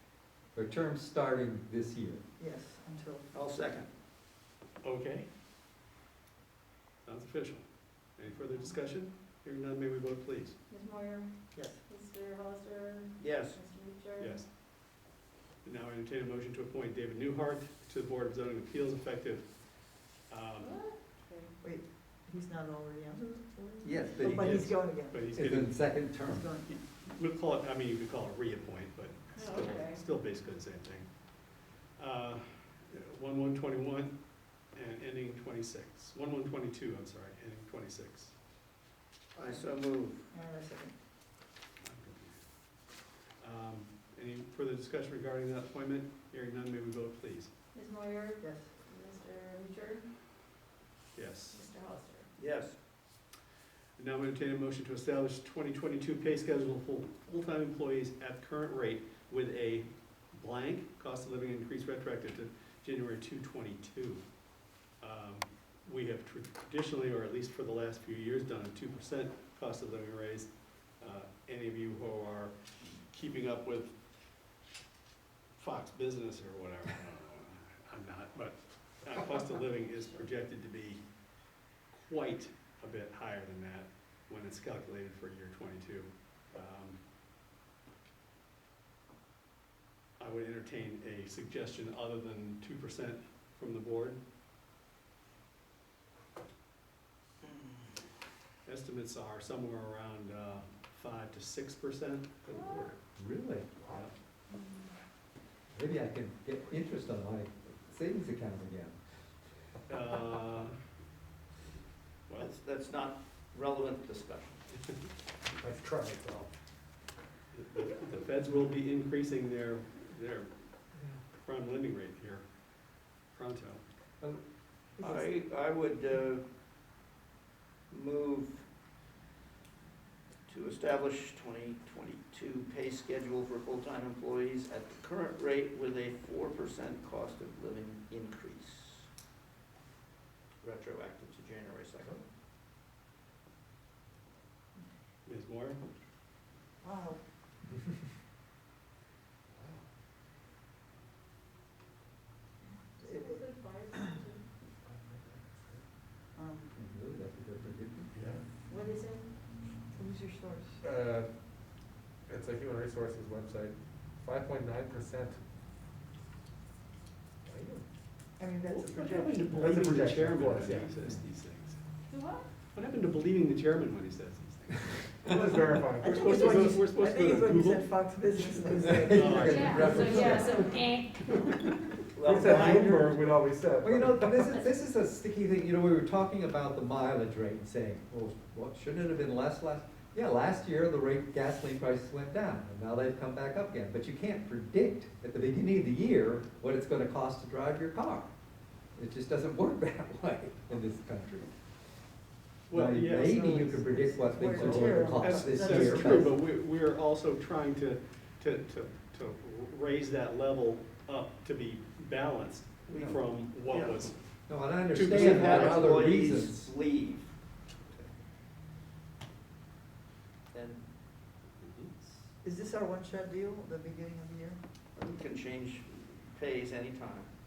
Her term starting this year. yes, until, I'll second. Okay. Sounds official. Any further discussion? Hearing none, may we vote please? Ms. Moyer, yes. Mr. Hollister, Yes, Mr. Richard. Yes. And Now I entertain a motion to appoint David Newhart to the Board of Zoning Appeals effective, um, Wait, he's not already Mm-hmm. on? Yes, Oh, But but he's going again. but he's it's in getting, the second He's term. going. we'll call it, I mean, you could call it reappoint, but it's Oh, still, okay. still basically the same thing. Uh, one one twenty-one and ending twenty-six. One one twenty-two, I'm sorry, ending twenty-six. I so move. And a second, Um, Any further discussion regarding that appointment? Hearing none, may we vote please? Ms. Moyer, yes. Mr. Richard, Yes. Mr. Hollister. Yes, Now I'm entertain a motion to establish 2022 pay schedule for full-time employees at current rate with a blank cost of living increase retroactive to January 222. We have tr- traditionally, or at least for the last few years, done a 2% cost of living raise. Uh, Any of you who are keeping up with Fox Business or whatever, I don't know, I'm not, but uh, cost of living is projected to be quite a bit higher than that when it's calculated for year twenty-two. Um, I would entertain a suggestion other than two percent from the board. Estimates are somewhere around, uh, five to six percent for the board. Really? Mm-hmm. Maybe I can get interest on my savings account again. Uh, Well, that's, that's not relevant discussion. I've tried though. the the feds will be increasing their, their prime lending rate here pronto. Yes. I, I would uh, move to establish 2022 pay schedule for full-time employees at the current rate with a 4% cost of living increase. Retroactive to January 2nd. Ms. Moore? Wow, It- it- um, Really, that's a different difference. Yeah. What is it? who's your source? Uh, it's a human resources website, five point nine percent. I mean, that's a What happened to projection. That's a believing the projection, chairman of when he course, yeah. says these things? The what? What happened to believing the chairman when he says these things? It was verifying. I think We're it's supposed what to you, s- I think it's go- we're supposed to go to what you Google. said, Fox Business News. Well, You're gonna Yeah, so, reference yeah, that. so, eh. We said Bloomberg, we'd always said. Well, you know, this is, this is a sticky thing, you know, we were talking about the mileage rate and saying, well, what, shouldn't it have been less last? Yeah, last year, the rate gasoline prices went down, and now they've come back up again, but you can't predict at the beginning of the year what it's gonna cost to drive your car. It just doesn't work that way in this country. Now, Well, yes, maybe you can predict what things are going to that's, cost this That's year. that's true, but we're, we're also trying to, to, to, to raise that level up to be balanced from what Yeah. was. No, and I Two understand percent there had are other employees reasons. Leave. Then Is this our one-shot deal, the beginning of the year? we can change pays anytime.